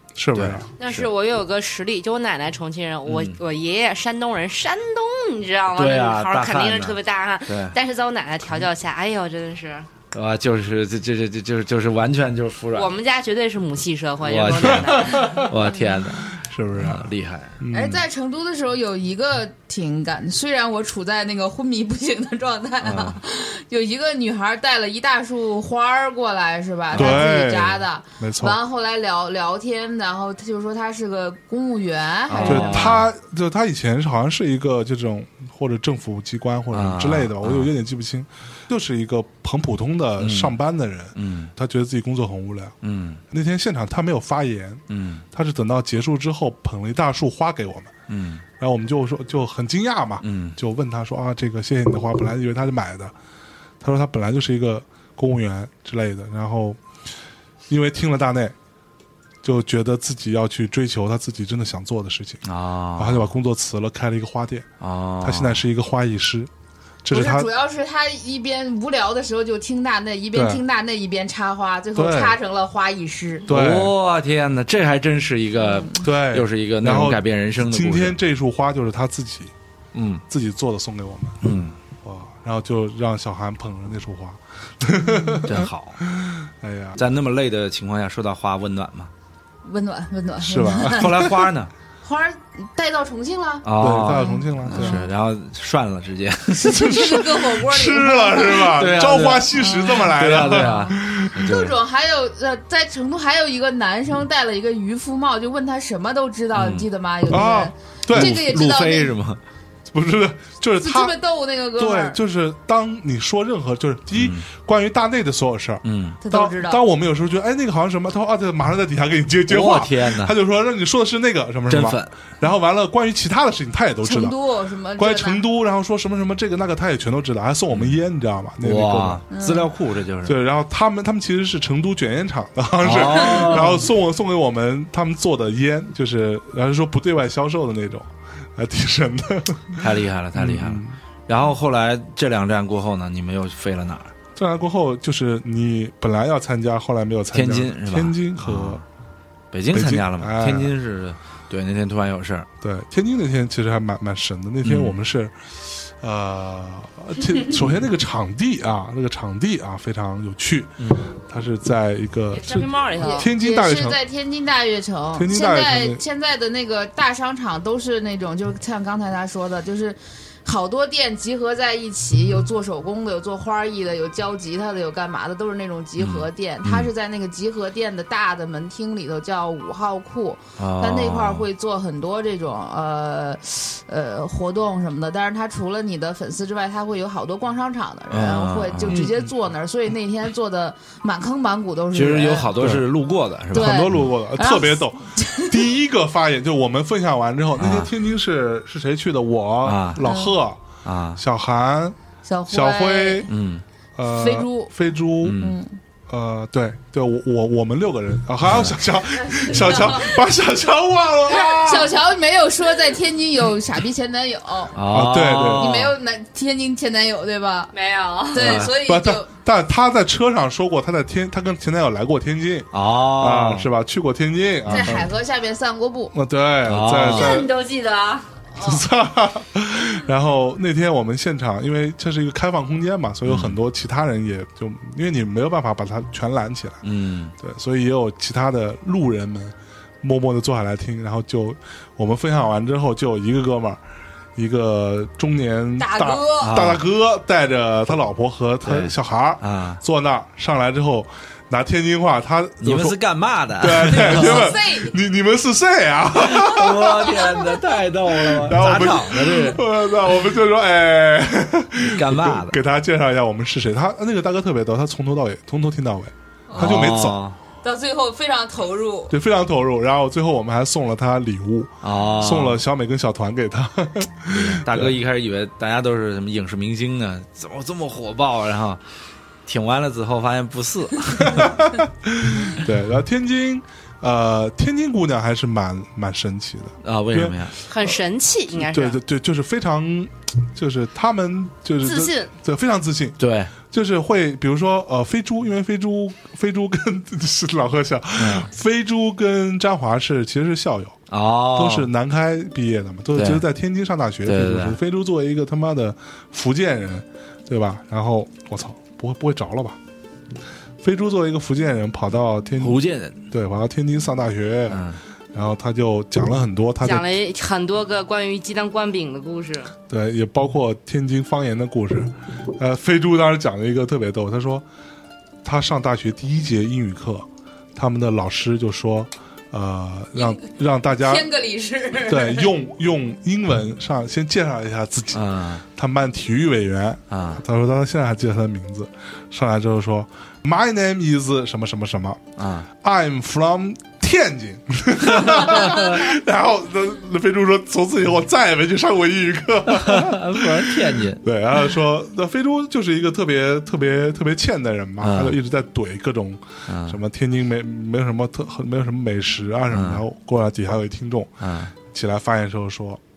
是不是对？ 但是我有个实例，就我奶奶重庆人，我、嗯我爷爷山东人，山东你知道吗？对啊那女孩大儿肯定汉是呢特别大汗。对，但是在我奶奶调教下，哎呦，真的是，啊，就是这这这这就是就是完全就是服软我，们家绝对是母系社会。我有我奶奶我天哪，是不是？啊厉害！嗯哎，在成都的时候有一个挺感，虽然我处在那个昏迷不醒的状态啊，嗯 有一个女孩带了一大束花儿过来，是吧？她自对己扎的。没错完，了后来聊聊天，然后她就说她是个公务员，还就是是哦他，就他以前是好像是一个就这种或者政府机关或者什么之类的吧，啊我有有点记不清，就是一个很普通的上班的人，嗯他觉得自己工作很无聊。嗯那天现场他没有发言，嗯他是等到结束之后捧了一大束花给我们，嗯然后我们就说就很惊讶嘛，嗯就问他说啊，这个谢谢你的花，本来以为他是买的，他说他本来就是一个公务员之类的，然后因为听了大内，就觉得自己要去追求他自己真的想做的事情，然后啊他就把工作辞了，开了一个花店，啊！他现在是一个花艺师，这不是他主要是他一边无聊的时候就听大内，一边对听大内一边插花，最后对插成了花艺师。对我天哪，这还真是一个对，又是一个那然后种改变人生的今故事天这束花就是他自己嗯自己做的送给我们，嗯，哇，然后就让小韩捧着那束花，真好，哎呀，在那么累的情况下收到花温暖嘛。温暖，温暖，是吧？后来花呢？花儿带到重庆了， 对，带啊到，重庆了，对。是，然后涮 了直接。 就是跟火锅里吃了是吧？ 对啊朝花夕拾这么来对的，啊，对啊， 各种还有呃，在成都还有一个男生戴了一个渔夫帽，就问他什么都知道，你记得吗？有一个人、嗯啊，这对个也知路道那飞是吗？不是，就是就他特别逗那个哥们对儿，，就是当你说任何，就是第一，关于大内的所有事儿，嗯，他都当知道。当我们有时候觉得，哎，那个好像什么，他说啊，对，马上在底下给你接接我话，天 哪他就说让你说的是那个什么什啊真么粉，然后完了，关于其他的事情他也都知成道，都什么这那？关于成都，然后说什么什么这个那个他也全都知道，还送我们烟，你知道吗？那那哥们儿哇，嗯资料库这就是对，然后他们他们其实是成都卷烟厂的，好像是，哦 然后送我送给我们他们做的烟，就是然后说不对外销售的那种，还挺神的。 太厉害了，太厉害了。嗯然后后来这两站过后呢，你们又飞了哪儿？这来过后，就是你本来要参加，后来没有参加，天津是吧天津和、啊北京北京参加了哎吗？天津是，对，那天突然有事儿，对天津那天其实还蛮蛮神的，那天嗯我们是。呃，天， 首先那个场地啊，那个场地啊非常有趣，嗯它是在一个这 shopping mall 里头，天津大也悦是城，在天津大悦城。天津现大悦城在那现在的那个大商场都是那种，就是像刚才他说的，就是好多店集合在一起，有做手工的，有做花艺的，有教吉他的，有干嘛的，都是那种集合店。嗯他是在那个集合店的大的门厅里头，叫五号库。啊，他那块儿会做很多这种呃呃活动什么的，但是他除了你的粉丝之外，他会有好多逛商场的啊人会就直接坐那儿，所以那天坐的满坑满谷都嗯其是人。实有好多是路过的，是吧对？很多路过的，然后特别 逗。第一个发言就我们分享完之后，那天啊天津是是谁去的？我、啊老嗯贺、啊，小韩、小小辉辉、嗯呃飞猪飞猪，嗯，呃，对对，我我我们六个人啊，还有小乔，小乔把小乔忘了小乔没有说在天津有傻逼前男友，啊对对你没有男天津前男友对吧？没有，对，啊所以不，但就但他在车上说过，他在天，他跟前男友来过天津哦啊，，是吧？去过天津啊在，海河下面散过步。啊，对，在在这你都记得啊？ 然后那天我们现场，因为这是一个开放空间嘛，所以有很多其他人也就，因为你没有办法把它全拦起来，嗯，对，所以也有其他的路人们默默的坐下来听，然后就我们分享完之后，就有一个哥们儿，一个中嗯年大大哥大大哥带着他老婆和他对小孩儿啊，坐那儿上来之后，拿天津话，他你们说是干嘛的？对 对，你们谁你你们是谁啊？我天哪，太逗了！然后我 砸们场子这我操， 我们就说哎。 是干嘛的？给大家介绍一下我们是谁。他那个大哥特别逗，他从头到尾，从头听到尾， 他就没走，哦到最后非常投入，对，非常投入。然后最后我们还送了他礼物，哦，送了小美跟小团给他。 大哥一开始以为大家都是什么影视明星呢，怎么这么火爆？然后挺完了之后发现不是，对，然后天津，呃，天津姑娘还是蛮蛮神奇的， 啊，为什么呀？很神气，应该是啊对对对，就是非常，就是他们就是自信，对，非常自信，对，就是会比如说呃，飞猪，因为飞猪飞猪跟是老贺笑，飞猪跟张华是其实是校友。哦，都是南开毕业的嘛，都是对就是在天津上大学。对对飞猪是对飞猪作为一个他妈的福建人，对吧？然后我操，不会不会着了吧？飞猪作为一个福建人，跑到天津，福建人，对，跑到天津上大学，嗯，然后他就讲了很多，他就讲了很多个关于鸡蛋灌饼的故事。对，也包括天津方言的故事。呃，飞猪当时讲了一个特别逗，他说他上大学第一节英语课，他们的老师就说，呃，让让大家天个理事。对用用英文上先介绍一下自己。嗯他们班体育委员，啊他说他到现在还记得他的名字。上来之后说，My name is 什么什么什么 啊， ，I'm from 天津。 然后那飞猪说，从此以后再也没去上过英语课。不然天津，对，然后说那飞猪就是一个特别特别特别欠的人嘛，嗯他就一直在怼各种嗯什么天津没没有什么特没有什么美食啊什么。嗯然后过来底下有一听众嗯起来发言之后说。